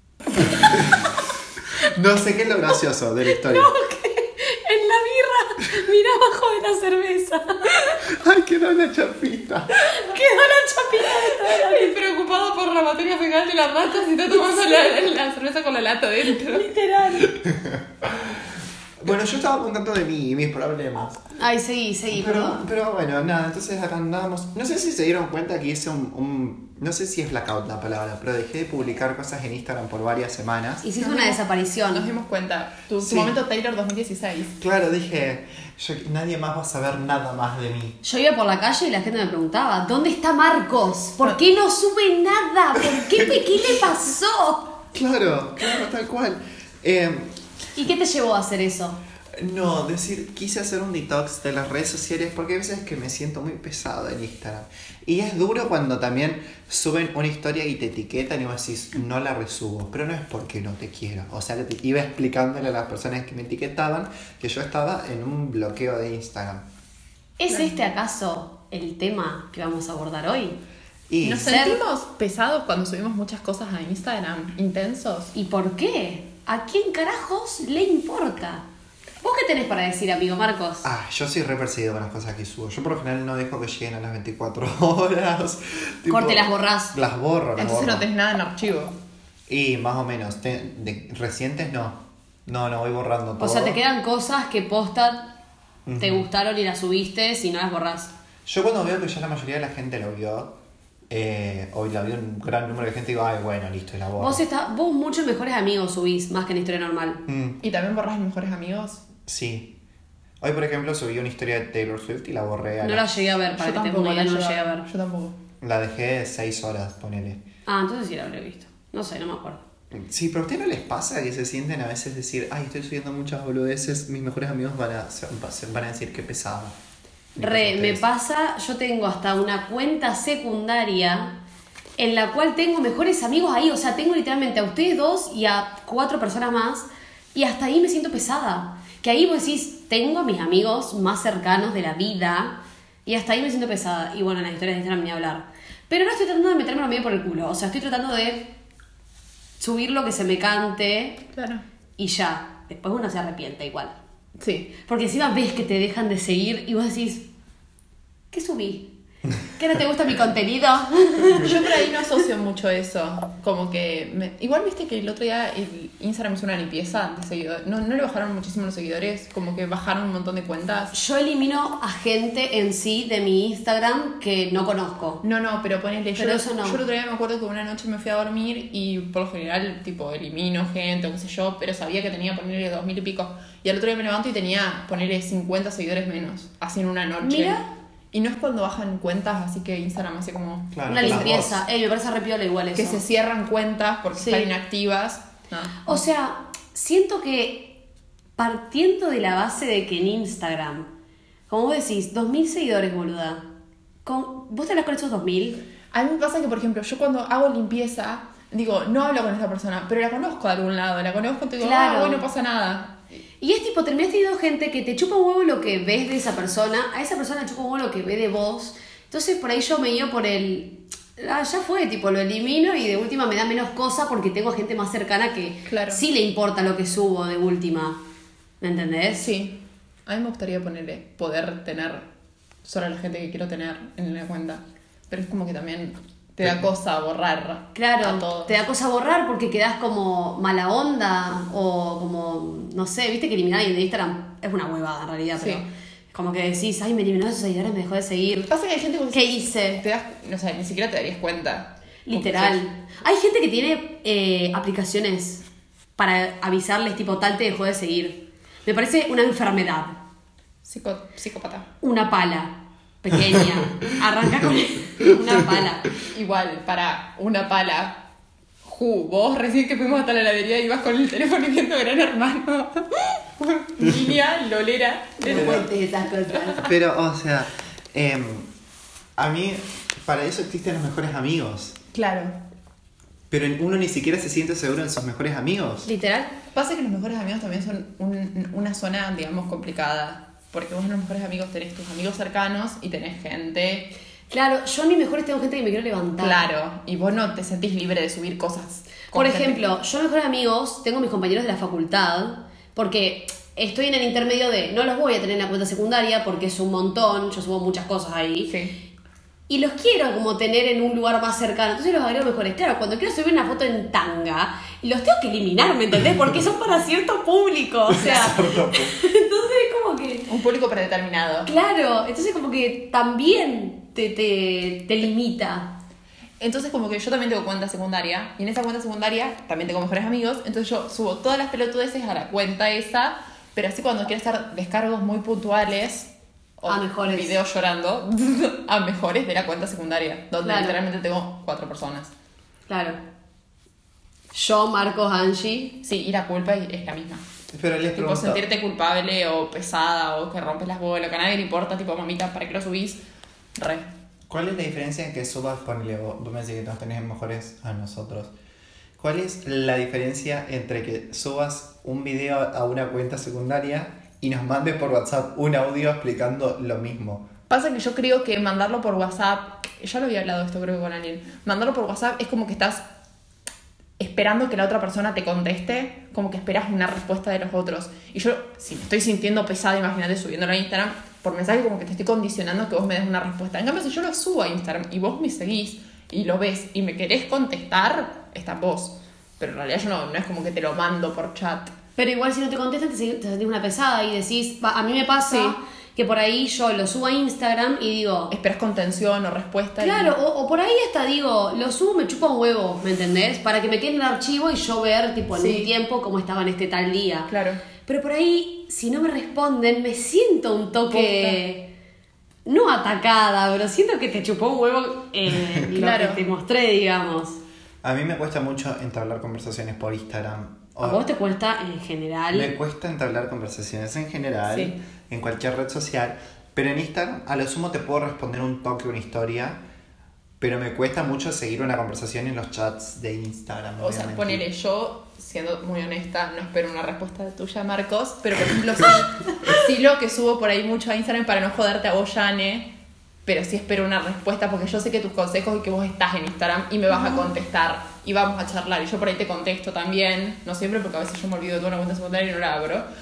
no sé qué es lo gracioso de la historia. En la birra, mira abajo de la cerveza. Ay, quedó una chapita. Quedó la chapita de Taylor. preocupado por la materia fecal de las ratas y está tomando la, la cerveza con la lata dentro. Literal. Bueno, yo estaba contando de mí y mis problemas. Ay, seguí, seguí, Pero, perdón. pero bueno, nada, entonces acá andábamos. No sé si se dieron cuenta que hice un, un- No sé si es blackout la palabra, pero dejé de publicar cosas en Instagram por varias semanas. Hiciste una desaparición. Nos dimos cuenta. Tu, tu Sí. momento Taylor 2016. Claro, dije, yo- nadie más va a saber nada más de mí. Yo iba por la calle y la gente me preguntaba, ¿dónde está Marcos? ¿Por qué no sube nada? ¿Por qué, qué le pasó? Claro, claro, tal cual. Eh, ¿Y qué te llevó a hacer eso? no, decir, quise hacer un detox de las redes sociales porque hay veces que me siento muy pesado en Instagram. Y es duro cuando también suben una historia y te etiquetan y vos decís, no la resubo, pero no es porque no te quiero. O sea, que te iba explicándole a las personas que me etiquetaban que yo estaba en un bloqueo de Instagram. ¿Es este acaso el tema que vamos a abordar hoy? Y Nos ser- sentimos pesados cuando subimos muchas cosas a Instagram, intensos. ¿Y por qué? ¿A quién carajos le importa? ¿Vos qué tenés para decir, amigo Marcos? Ah, yo soy re perseguido con las cosas que subo. Yo por lo general no dejo que lleguen a las 24 horas. Tipo, Corte, las borrás. Las borro, las Entonces borro. no tenés nada en archivo. Y más o menos, te- de- recientes no. No, no, voy borrando todo. O sea, te quedan cosas que posta te gustaron y las subiste si no las borrás. Yo cuando veo que ya la mayoría de la gente lo vio, eh, hoy la vio un gran número de gente, digo, ay, bueno, listo, y la borro. Vos, está, vos muchos mejores amigos subís más que en historia normal. Mm, Y también borras los mejores amigos. sí. Hoy, por ejemplo, subí una historia de Taylor Swift y la borré. a No la, la llegué a ver, para que te ponga, la no la llegué llegué a a ver. Yo tampoco. la dejé 6 horas, ponele. Ah, entonces sí la habré visto. No sé, no me acuerdo. Sí, pero a ustedes no les pasa que se sienten a veces decir, ay, estoy subiendo muchas boludeces, mis mejores amigos van a, se- se- van a decir que pesado. Re, me pasa. pasa, yo tengo hasta una cuenta secundaria en la cual tengo mejores amigos ahí, o sea, tengo literalmente a ustedes dos y a cuatro personas más, y hasta ahí me siento pesada. Que ahí vos decís, tengo a mis amigos más cercanos de la vida, y hasta ahí me siento pesada. Y bueno, en las historias de Instagram ni hablar. Pero no estoy tratando de meterme lo medio por el culo, o sea, estoy tratando de subir lo que se me cante Claro. y ya. Después uno se arrepiente igual. Sí. Porque encima ves que te dejan de seguir y vos decís, ¿qué subí? ¿Qué no te gusta mi contenido? Yo por ahí no asocio mucho eso. Como que. me- Igual viste que el otro día el Instagram hizo una limpieza de seguidores. No, no le bajaron muchísimo los seguidores. Como que bajaron un montón de cuentas. Yo elimino a gente en sí de mi Instagram que no conozco. No, no, pero ponele. Yo, Pero eso no. yo el otro día me acuerdo que una noche me fui a dormir y por lo general, tipo, elimino gente o qué sé yo, pero sabía que tenía ponerle dos mil y pico. Y al otro día me levanto y tenía ponerle 50 seguidores menos. Así en una noche. Mira. Y no es cuando bajan cuentas, así que Instagram hace como. Claro, Una las limpieza. dos. Ey, me parece repiola igual eso. que se cierran cuentas porque Sí. están inactivas. No. O sea, siento que partiendo de la base de que en Instagram, como vos decís, 2.000 seguidores, boluda. Con, ¿Vos te hablas con esos 2.000? A mí me pasa que, por ejemplo, yo cuando hago limpieza, digo, no hablo con esta persona, pero la conozco de algún lado, la conozco y te digo, Claro. ah, bueno, pasa nada. Y es tipo, terminás teniendo gente que te chupa un huevo lo que ves de esa persona, a esa persona le chupa un huevo lo que ve de vos. Entonces por ahí yo me guío por el. Ah, ya fue, tipo, lo elimino y de última me da menos cosa porque tengo gente más cercana que Claro. sí le importa lo que subo de última. ¿Me entendés? Sí, a mí me gustaría ponerle, poder tener solo a la gente que quiero tener en la cuenta, pero es como que también Te da cosa borrar. a Claro, todos. te da cosa borrar porque quedás como mala onda o como, no sé, viste que eliminar a alguien de Instagram es una huevada en realidad, Sí. pero como que decís, ay, me eliminó de sus seguidores, me dejó de seguir. Pasa que hay gente que ¿Qué hice? te das, no sé, ni siquiera te darías cuenta. Literal. Hay gente que tiene eh, aplicaciones para avisarles, tipo, tal te dejó de seguir. Me parece una enfermedad, Psico- psicópata. una pala pequeña. Arranca con una pala. Igual, para una pala. Ju, vos recién que fuimos hasta la heladería ibas con el teléfono viendo Gran Hermano. Línea, lolera. No cuentes esas cosas. Pero, o sea, em, a mí, para eso existen los mejores amigos. Claro. Pero uno ni siquiera se siente seguro en sus mejores amigos. Literal. Pasa que los mejores amigos también son un- una zona, digamos, complicada. Porque vos en los mejores amigos tenés tus amigos cercanos y tenés gente. Claro, yo ni mejores tengo gente que me quiero levantar. Claro. Y vos no te sentís libre de subir cosas. con Por gente. ejemplo, yo mejores amigos tengo mis compañeros de la facultad, porque estoy en el intermedio de no los voy a tener en la cuenta secundaria porque es un montón, yo subo muchas cosas ahí. Sí. Y los quiero como tener en un lugar más cercano, entonces los agrego mejores. Claro, cuando quiero subir una foto en tanga, los tengo que eliminar, ¿me entendés? Porque son para cierto público, o sea. entonces como que. Un público predeterminado. Claro, entonces como que también te, te, te limita. Entonces como que yo también tengo cuenta secundaria y en esa cuenta secundaria también tengo mejores amigos, entonces yo subo todas las pelotudeces a la cuenta esa, pero así cuando quiero hacer descargos muy puntuales o A mejores. videos llorando a mejores de la cuenta secundaria, donde Claro. literalmente tengo cuatro personas. Claro. Yo, Marcos, Angie. Sí, y la culpa es la misma. Pero les Tipo, pregunto, sentirte culpable o pesada o que rompes las bolas, que a nadie le importa, tipo, mamita, ¿para qué lo subís? Re. ¿cuál es la diferencia en que subas, ponele, vos vos me decís que nos tenés mejores a nosotros? ¿Cuál es la diferencia entre que subas un video a una cuenta secundaria y nos mandes por WhatsApp un audio explicando lo mismo? Pasa que yo creo que mandarlo por WhatsApp, ya lo había hablado esto creo que con alguien, mandarlo por WhatsApp es como que estás esperando que la otra persona te conteste, como que esperas una respuesta de los otros. Y yo, si me estoy sintiendo pesada, imagínate subiéndolo a Instagram, por mensaje como que te estoy condicionando que vos me des una respuesta. En cambio, si yo lo subo a Instagram y vos me seguís y lo ves y me querés contestar, está en vos. Pero en realidad yo no, no es como que te lo mando por chat. Pero igual si no te contestan te se- te sentís una pesada y decís, "Va, a mí me pasa Sí. que por ahí yo lo subo a Instagram y digo, Esperas contención o respuesta. y- claro, o, o por ahí hasta digo, lo subo, me chupa un huevo, ¿me entendés? Para que me quede en el archivo y yo ver tipo en Sí. un tiempo cómo estaba en este tal día. Claro. Pero por ahí, si no me responden, me siento un toque... No atacada, pero siento que te chupó un huevo eh, Claro. lo que te mostré, digamos. A mí me cuesta mucho entablar conversaciones por Instagram. A O- vos te cuesta en general. Me cuesta entablar conversaciones en general, Sí. en cualquier red social, pero en Instagram a lo sumo te puedo responder un toque, una historia, pero me cuesta mucho seguir una conversación en los chats de Instagram. no O voy a sea, mentir. ponele yo, siendo muy honesta, no espero una respuesta tuya, Marcos, pero por ejemplo, sí, sí lo que subo por ahí mucho a Instagram para no joderte a vos, Yane, pero sí espero una respuesta porque yo sé que tus consejos y que vos estás en Instagram y me vas a contestar y vamos a charlar. Y yo por ahí te contesto también, no siempre porque a veces yo me olvido de toda una cuenta secundaria y no la abro,